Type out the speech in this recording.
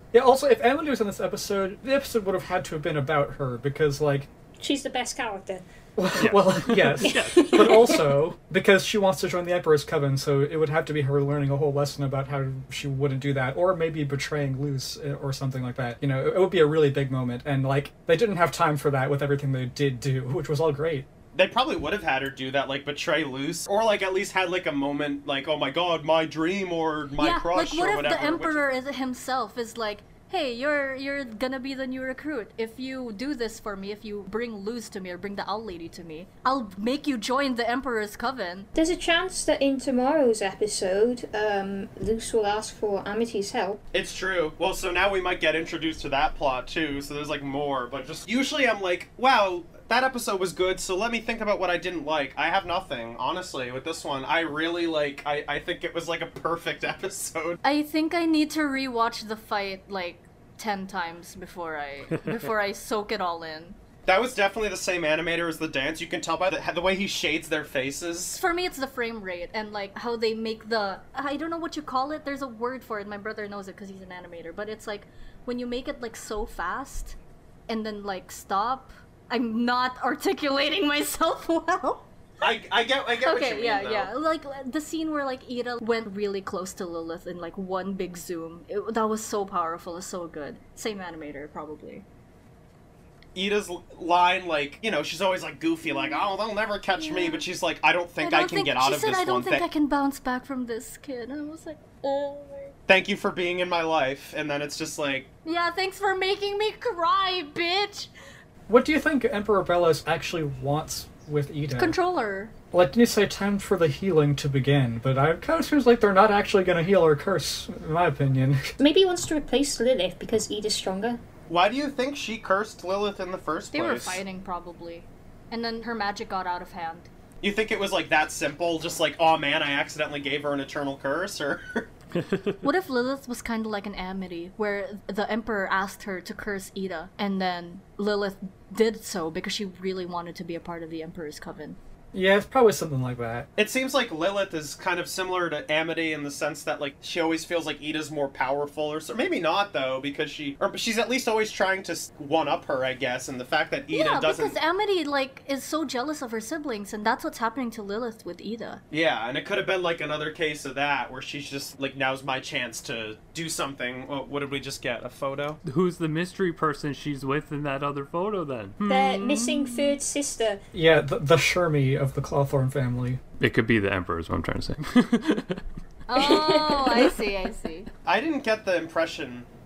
yeah. Also, if Emily was in this episode, the episode would have had to have been about her because, like, She's the best character. well, yes, Yeah. but also because she wants to join the Emperor's Coven, so it would have to be her learning a whole lesson about how she wouldn't do that, or maybe betraying Luce uh, or something like that. You know, it would be a really big moment, and like they didn't have time for that with everything they did do, which was all great. they probably would have had her do that, like betray Luce, or like at least had like a moment, like oh my god, my dream or my yeah, crush like what or if whatever. the which- emperor is himself is like, "Hey, you're you're gonna be the new recruit. If you do this for me, if you bring Luz to me or bring the owl lady to me, I'll make you join the emperor's coven." There's a chance that in tomorrow's episode, um, Luce will ask for Amity's help. It's true. Well, so now we might get introduced to that plot too. So there's like more, but just usually I'm like, wow, that episode was good. So let me think about what I didn't like. I have nothing, honestly, with this one. I really like. I I think it was like a perfect episode. I think I need to rewatch the fight like 10 times before I before I soak it all in. That was definitely the same animator as the dance. You can tell by the, the way he shades their faces. For me, it's the frame rate and like how they make the I don't know what you call it. There's a word for it. My brother knows it because he's an animator. But it's like when you make it like so fast, and then like stop. I'm not articulating myself well. I, I get I get what you Okay, mean yeah, though. yeah. Like uh, the scene where like Ida went really close to Lilith in like one big zoom. It, that was so powerful. It's so good. Same animator, probably. Ida's l- line, like you know, she's always like goofy, like oh they'll never catch me, but she's like I don't think I, don't can get out she of said, this I don't one think thing. I can bounce back from this kid. And I was like, oh my. Thank you for being in my life, and then it's just like Yeah, thanks for making me cry, bitch. What do you think Emperor Belos actually wants with Ida? Controller. Like, didn't you say time for the healing to begin? But I it kind of seems like they're not actually going to heal or curse, in my opinion. Maybe he wants to replace Lilith because Ida's stronger. Why do you think she cursed Lilith in the first They place? were fighting probably, and then her magic got out of hand. You think it was like that simple, just like, oh man, I accidentally gave her an eternal curse, or What if Lilith was kind of like an Amity, where the Emperor asked her to curse Ida, and then Lilith did so because she really wanted to be a part of the Emperor's coven? yeah, it's probably something like that. it seems like Lilith is kind of similar to Amity in the sense that like she always feels like Ida's more powerful, or so maybe not though, because she or she's at least always trying to one up her, I guess, and the fact that Ida yeah, doesn't. because Amity like is so jealous of her siblings, and that's what's happening to Lilith with Ida. Yeah, and it could have been like another case of that where she's just like, now's my chance to do something. Well, what did we just get? A photo? Who's the mystery person she's with in that other photo then? Hmm. Their missing third sister. Yeah, the, the Shermie of the Clawthorn family. It could be the emperor is what I'm trying to say. Oh, I see, I see. I didn't get the impression.